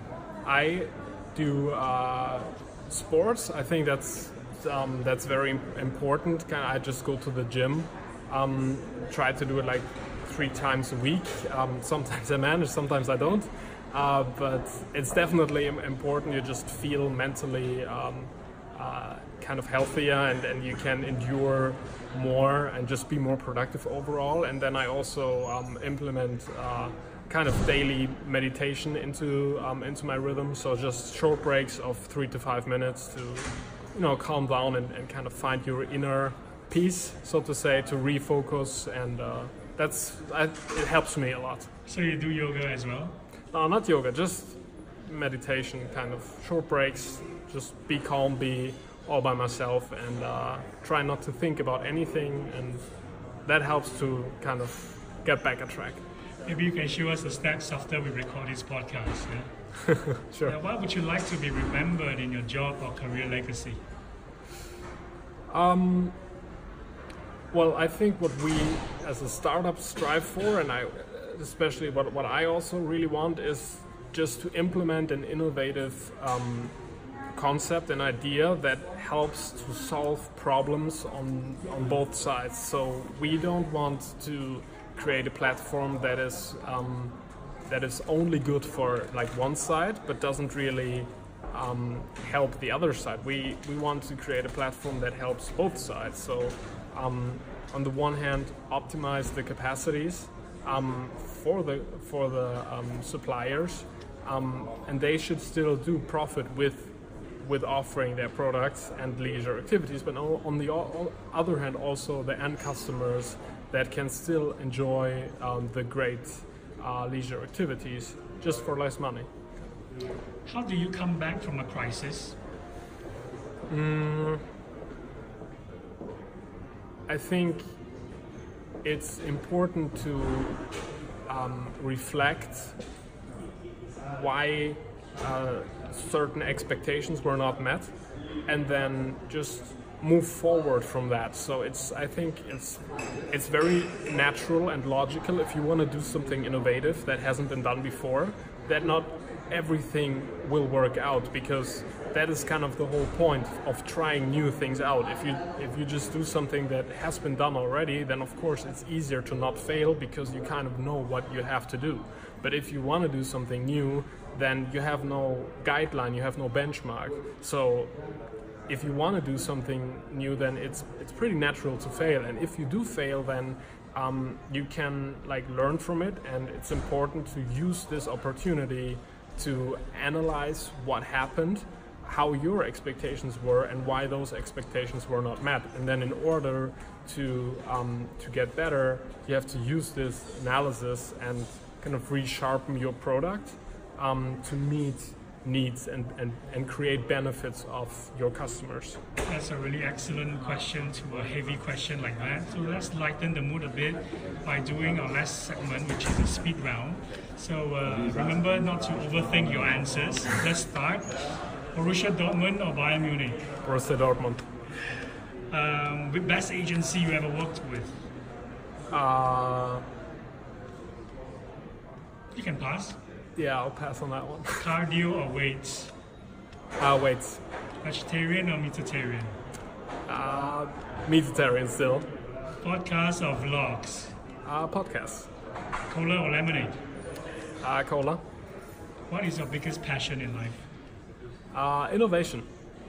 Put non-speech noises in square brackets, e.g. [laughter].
I do uh, sports. I think that's um, that's very important. I just go to the gym. Um, try to do it like three times a week. Um, [laughs] sometimes I manage, sometimes I don't. Uh, but it's definitely important. You just feel mentally um, uh, kind of healthier, and, and you can endure more and just be more productive overall. And then I also um, implement. Uh, kind of daily meditation into um, into my rhythm. So just short breaks of three to five minutes to you know calm down and, and kind of find your inner peace, so to say, to refocus. And uh, that's I, it helps me a lot. So you do yoga as well? No, not yoga, just meditation, kind of short breaks. Just be calm, be all by myself, and uh, try not to think about anything. And that helps to kind of get back on track. Maybe you can show us the steps after we record this podcast. Yeah? [laughs] Sure. Yeah, what would you like to be remembered in your job or career legacy? Um, well, I think what we as a startup strive for, and I, especially what, what I also really want, is just to implement an innovative um, concept, an idea that helps to solve problems on, on both sides. So we don't want to create a platform that is um, that is only good for like one side, but doesn't really um, help the other side. We we want to create a platform that helps both sides. So um, on the one hand, optimize the capacities um, for the for the um, suppliers, um, and they should still do profit with with offering their products and leisure activities. But on the other hand, also the end customers that can still enjoy um, the great uh, leisure activities just for less money. How do you come back from a crisis? I think it's important to um, reflect why uh, certain expectations were not met, and then just move forward from that. So it's I think it's it's very natural and logical if you want to do something innovative that hasn't been done before, that not everything will work out because that is kind of the whole point of trying new things out. If you if you just do something that has been done already, then of course it's easier to not fail because you kind of know what you have to do. But if you want to do something new, then you have no guideline, you have no benchmark. So if you want to do something new, then it's it's pretty natural to fail. And if you do fail, then um, you can like learn from it. And it's important to use this opportunity to analyze what happened, how your expectations were, and why those expectations were not met. And then in order to um, to get better, you have to use this analysis and kind of resharpen your product um, to meet needs and, and, and create benefits of your customers. That's a really excellent question to a heavy question like that. So let's lighten the mood a bit by doing our last segment, which is a speed round. So uh, remember not to overthink your answers. Let's start. Borussia Dortmund or Bayern Munich? Borussia Dortmund. Um, the best agency you ever worked with? Uh, You can pass. Yeah, I'll pass on that one. [laughs] Cardio or weights? Uh, wait, Vegetarian or vegetarian? uh, Mediterranean still. Podcast or vlogs? Uh, podcast. Cola or lemonade? Uh, cola. What is your biggest passion in life? Uh, innovation.